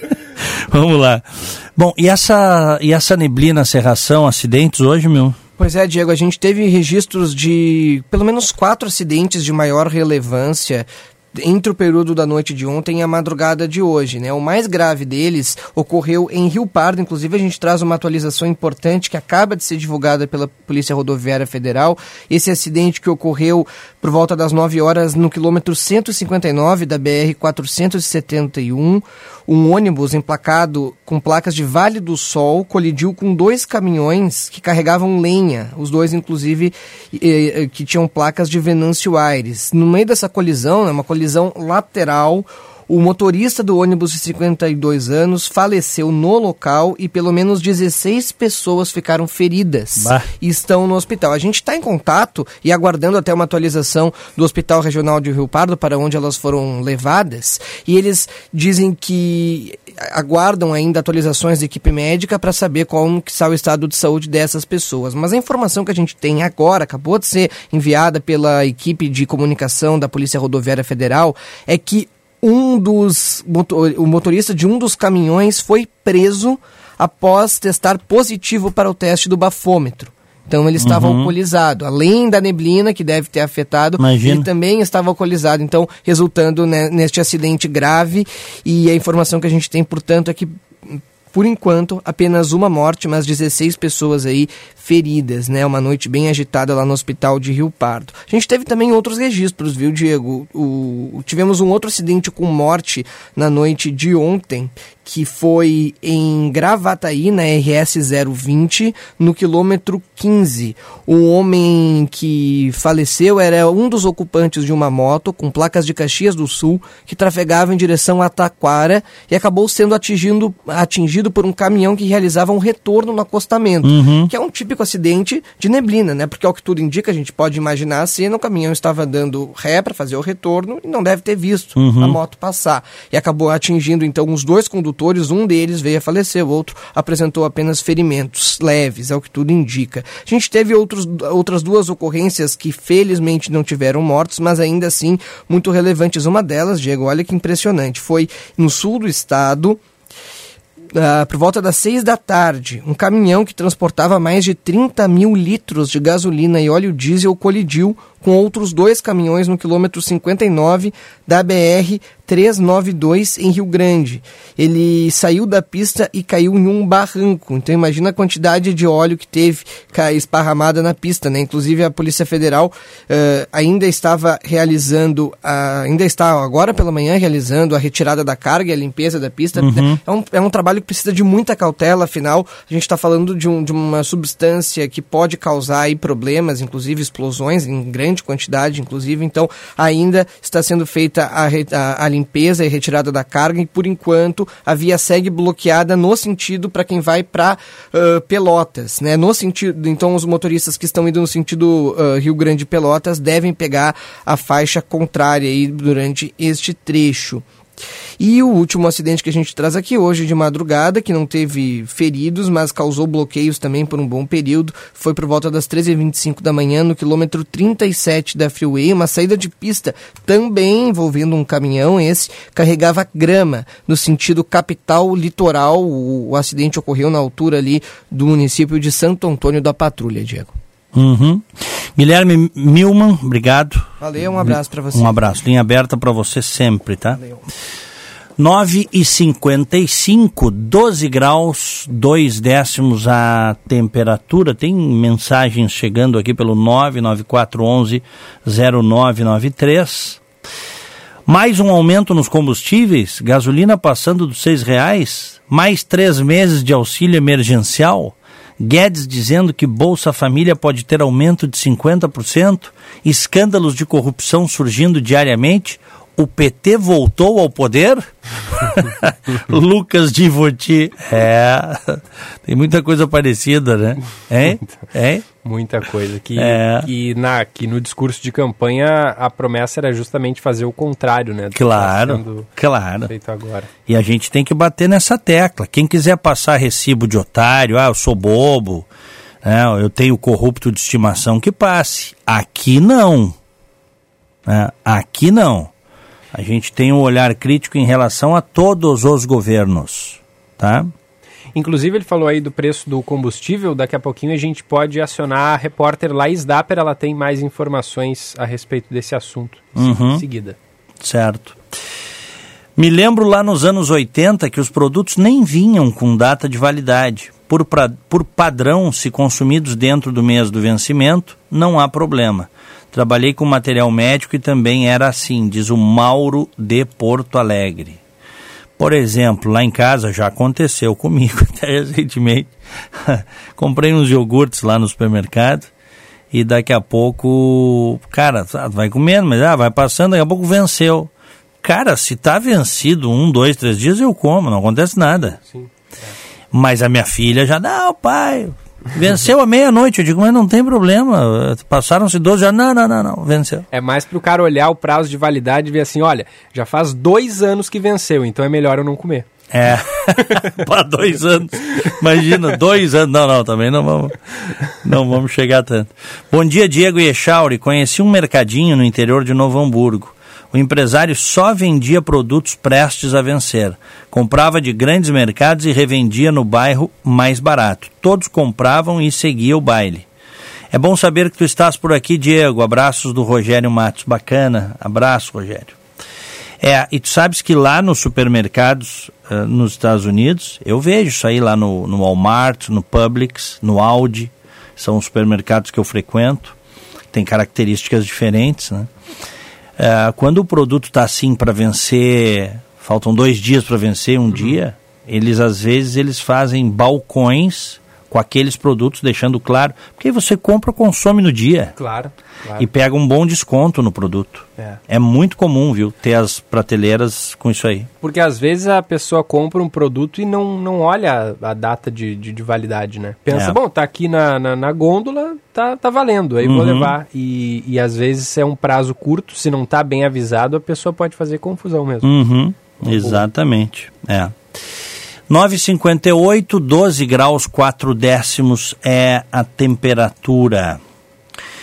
Vamos lá. Bom, e essa, e essa neblina, serração, acidentes hoje, meu? Pois é, Diego, a gente teve registros de pelo menos quatro acidentes de maior relevância entre o período da noite de ontem e a madrugada de hoje, né? O mais grave deles ocorreu em Rio Pardo, inclusive a gente traz uma atualização importante que acaba de ser divulgada pela Polícia Rodoviária Federal. Esse acidente que ocorreu por volta das 9 horas no quilômetro 159 da BR 471, um ônibus emplacado com placas de Vale do Sol colidiu com dois caminhões que carregavam lenha, os dois inclusive eh, que tinham placas de Venâncio Aires. No meio dessa colisão, né, uma colisão lateral, o motorista do ônibus de 52 anos faleceu no local e pelo menos 16 pessoas ficaram feridas Bah. e estão no hospital. A gente está em contato e aguardando até uma atualização do Hospital Regional de Rio Pardo para onde elas foram levadas e eles dizem que aguardam ainda atualizações da equipe médica para saber como que está o estado de saúde dessas pessoas. Mas a informação que a gente tem agora, acabou de ser enviada pela equipe de comunicação da Polícia Rodoviária Federal, é que um dos motor- o motorista de um dos caminhões foi preso após testar positivo para o teste do bafômetro. Então ele estava alcoolizado. Além da neblina que deve ter afetado, Imagina. ele também estava alcoolizado. Então, resultando né, neste acidente grave. E a informação que a gente tem, portanto, é que por enquanto, apenas uma morte, mas 16 pessoas aí feridas, né? Uma noite bem agitada lá no hospital de Rio Pardo. A gente teve também outros registros, viu, Diego? O, o- tivemos um outro acidente com morte na noite de ontem, que foi em Gravataí, na RS 020, no quilômetro 15. Um homem que faleceu era um dos ocupantes de uma moto com placas de Caxias do Sul que trafegava em direção a Taquara e acabou sendo atingindo, atingido por um caminhão que realizava um retorno no acostamento, que é um típico acidente de neblina, né? Porque ao que tudo indica, a gente pode imaginar a cena, o caminhão estava dando ré para fazer o retorno e não deve ter visto a moto passar. E acabou atingindo então os dois condutores, um deles veio a falecer, o outro apresentou apenas ferimentos leves, ao que tudo indica. A gente teve outros, outras duas ocorrências que felizmente não tiveram mortos, mas ainda assim muito relevantes. Uma delas, Diego, olha que impressionante, foi no sul do estado, ah, por volta das seis da tarde, um caminhão que transportava mais de 30 mil litros de gasolina e óleo diesel colidiu com outros dois caminhões no quilômetro 59 da BR 392 em Rio Grande. Ele saiu da pista e caiu em um barranco. Então imagina a quantidade de óleo que teve ca- esparramada na pista, né? Inclusive a Polícia Federal eh, ainda estava realizando, a- ainda está agora pela manhã realizando a retirada da carga e a limpeza da pista. É, um, é um trabalho que precisa de muita cautela, afinal a gente está falando de, um- de uma substância que pode causar aí problemas, inclusive explosões em grande quantidade, inclusive. Então ainda está sendo feita a, a- a limpeza e retirada da carga e por enquanto a via segue bloqueada no sentido para quem vai para Pelotas, né? No sentido, então os motoristas que estão indo no sentido ah, Rio Grande Pelotas devem pegar a faixa contrária aí durante este trecho. E o último acidente que a gente traz aqui hoje de madrugada, que não teve feridos, mas causou bloqueios também por um bom período, foi por volta das 13h25 da manhã, no quilômetro 37 da Freeway, uma saída de pista também envolvendo um caminhão, esse carregava grama no sentido capital litoral. O, o acidente ocorreu na altura ali do município de Santo Antônio da Patrulha, Diego. Uhum. Guilherme Milman, obrigado. Valeu, um abraço para você. Um abraço. Linha aberta para você sempre, tá? Valeu. 9 e 55, 12 graus, 2 décimos a temperatura. Tem mensagens chegando aqui pelo 99411 0993. Mais um aumento nos combustíveis, gasolina passando dos seis reais, mais três meses de auxílio emergencial. Guedes dizendo que Bolsa Família pode ter aumento de 50%, escândalos de corrupção surgindo diariamente. O PT voltou ao poder? Lucas Divoti. É, tem muita coisa parecida, né? Hein? Hein? Muita coisa. Que, é. que, na, que no discurso de campanha a promessa era justamente fazer o contrário, né? Claro, tá claro. Feito agora. E a gente tem que bater nessa tecla. Quem quiser passar recibo de otário, ah, eu sou bobo, né, eu tenho corrupto de estimação, que passe. Aqui não. Né? Aqui não. A gente tem um olhar crítico em relação a todos os governos, tá? Inclusive, ele falou aí do preço do combustível. Daqui a pouquinho a gente pode acionar a repórter Laís Dapper. Ela tem mais informações a respeito desse assunto uhum. em seguida. Certo. Me lembro lá nos anos 80 que os produtos nem vinham com data de validade. Por, pra, por padrão, se consumidos dentro do mês do vencimento, não há problema. Trabalhei com material médico e também era assim, diz o Mauro de Porto Alegre. Por exemplo, lá em casa já aconteceu comigo até recentemente. Comprei uns iogurtes lá no supermercado e daqui a pouco, cara, vai comendo, mas ah, vai passando, daqui a pouco venceu. Cara, se tá vencido um, dois, três dias, eu como, não acontece nada. Sim, é. Mas a minha filha já, não, pai, Venceu à meia-noite, eu digo, mas não tem problema. Passaram-se 12 já Não, não, não, não, venceu. É mais pro cara olhar o prazo de validade e ver assim, olha, já faz dois anos que venceu, então é melhor eu não comer. É, para dois anos. Imagina, dois anos. Não, não, também não vamos, não vamos chegar tanto. Bom dia, Diego e Echauri. Conheci um mercadinho no interior de Novo Hamburgo. O empresário só vendia produtos prestes a vencer. Comprava de grandes mercados e revendia no bairro mais barato. Todos compravam e seguia o baile. É bom saber que tu estás por aqui, Diego. Abraços do Rogério Matos. Bacana. Abraço, Rogério. É, e tu sabes que lá nos supermercados uh, nos Estados Unidos, eu vejo isso aí lá no, no Walmart, no Publix, no Audi, são os supermercados que eu frequento, tem características diferentes, né? É, quando o produto está assim para vencer, faltam dois dias para vencer um uhum. dia, eles às vezes eles fazem balcões com aqueles produtos, deixando claro, porque você compra, consome no dia. Claro. claro. E pega um bom desconto no produto. É. é muito comum, viu, ter as prateleiras com isso aí. Porque às vezes a pessoa compra um produto e não, não olha a, data de, de, de validade, né? Pensa, é. bom, tá aqui na, na, na, gôndola, tá, tá valendo, aí uhum. vou levar. E, e às vezes é um prazo curto, se não tá bem avisado, a pessoa pode fazer confusão mesmo. Uhum. Exatamente, é. 9,58, 12 graus 4 décimos é a temperatura.